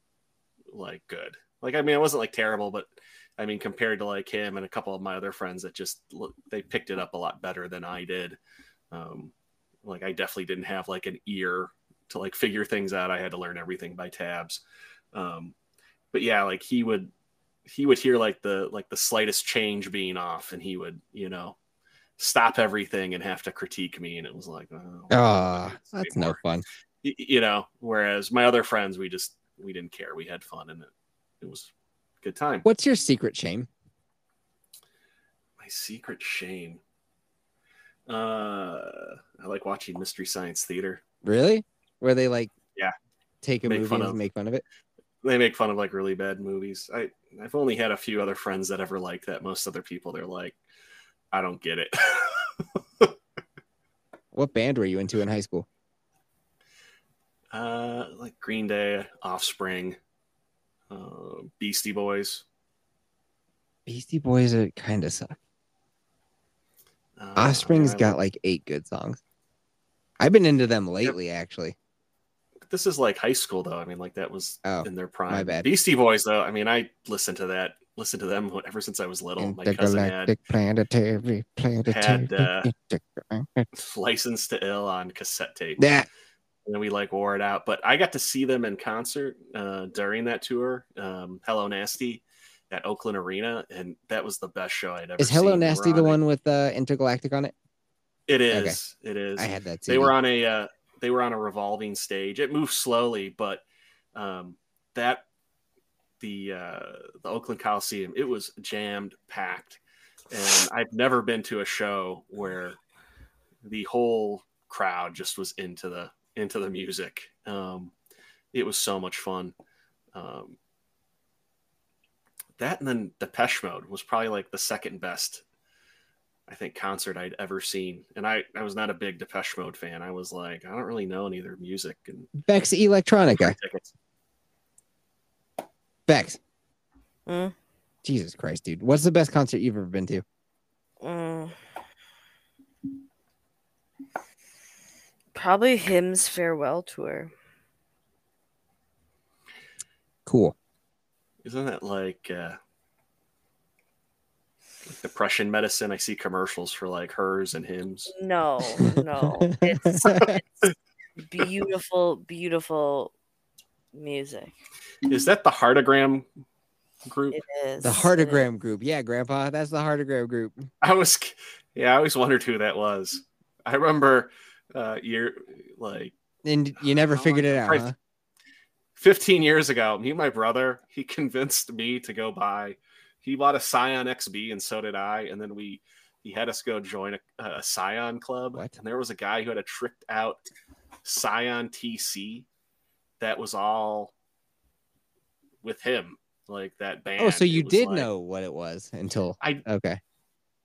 like good like i mean i wasn't like terrible but i mean compared to like him and a couple of my other friends that just look they picked it up a lot better than i did um like i definitely didn't have like an ear to like figure things out i had to learn everything by tabs um but yeah like he would he would hear like the like the slightest change being off and he would you know stop everything and have to critique me and it was like oh, Ah, it's way that's no more- fun. y- you know whereas my other friends we just we didn't care we had fun and it, it was a good time What's your secret shame? my secret shame uh i like watching mystery science theater Really? Where they like Yeah. take a Make movie fun and of. make fun of it? they make fun of like really bad movies i i've only had a few other friends that ever liked that most other people they're like i don't get it What band were you into in high school? uh like green day offspring uh beastie boys Beastie Boys are kind of suck. uh, Offspring's I got like eight good songs. I've been into them lately, actually. this is like high school though. I mean, like that was Oh, in their prime. my bad. Beastie Boys though. I mean, I listened to that, listened to them ever since I was little. Oh, My cousin had Intergalactic planetary planetary. had, uh, License to Ill on cassette tape, yeah. and then we like wore it out. But I got to see them in concert uh, during that tour. Um, Hello Nasty at Oakland Arena, and that was the best show I'd ever. Is Hello seen. They were Nasty the on a- one with uh, Intergalactic on it? It is. It is. I had that too. they were on a uh, they were on a revolving stage. It moved slowly, but um, that the uh, the Oakland Coliseum it was jammed packed, and I've never been to a show where the whole crowd just was into the into the music. Um, it was so much fun. Um, that and then Depeche Mode was probably like the second best I think concert I'd ever seen. And I, I was not a big Depeche Mode fan. I was like, I don't really know any of their music and Bex Electronica. tickets. Bex. Mm. Jesus Christ, dude. What's the best concert you've ever been to? Mm. Probably him's farewell tour. Cool. Isn't that like uh depression medicine. I see commercials for like hers and hims. No, no. It's beautiful, beautiful music. Is that the heartogram group? It is. the heartogram group. Yeah, Grandpa, that's the heartogram group. I was, yeah, I always wondered who that was. I remember, uh, year like And you never Oh, figured I- it out, I- huh? 15 years ago, he, and my brother, he convinced me to go buy. He bought a Scion XB, and so did I. And then we, he had us go join a, a Scion club. What? And there was a guy who had a tricked out Scion TC that was all with him, like that band. Oh, so you It was did like- know what it was until I- okay.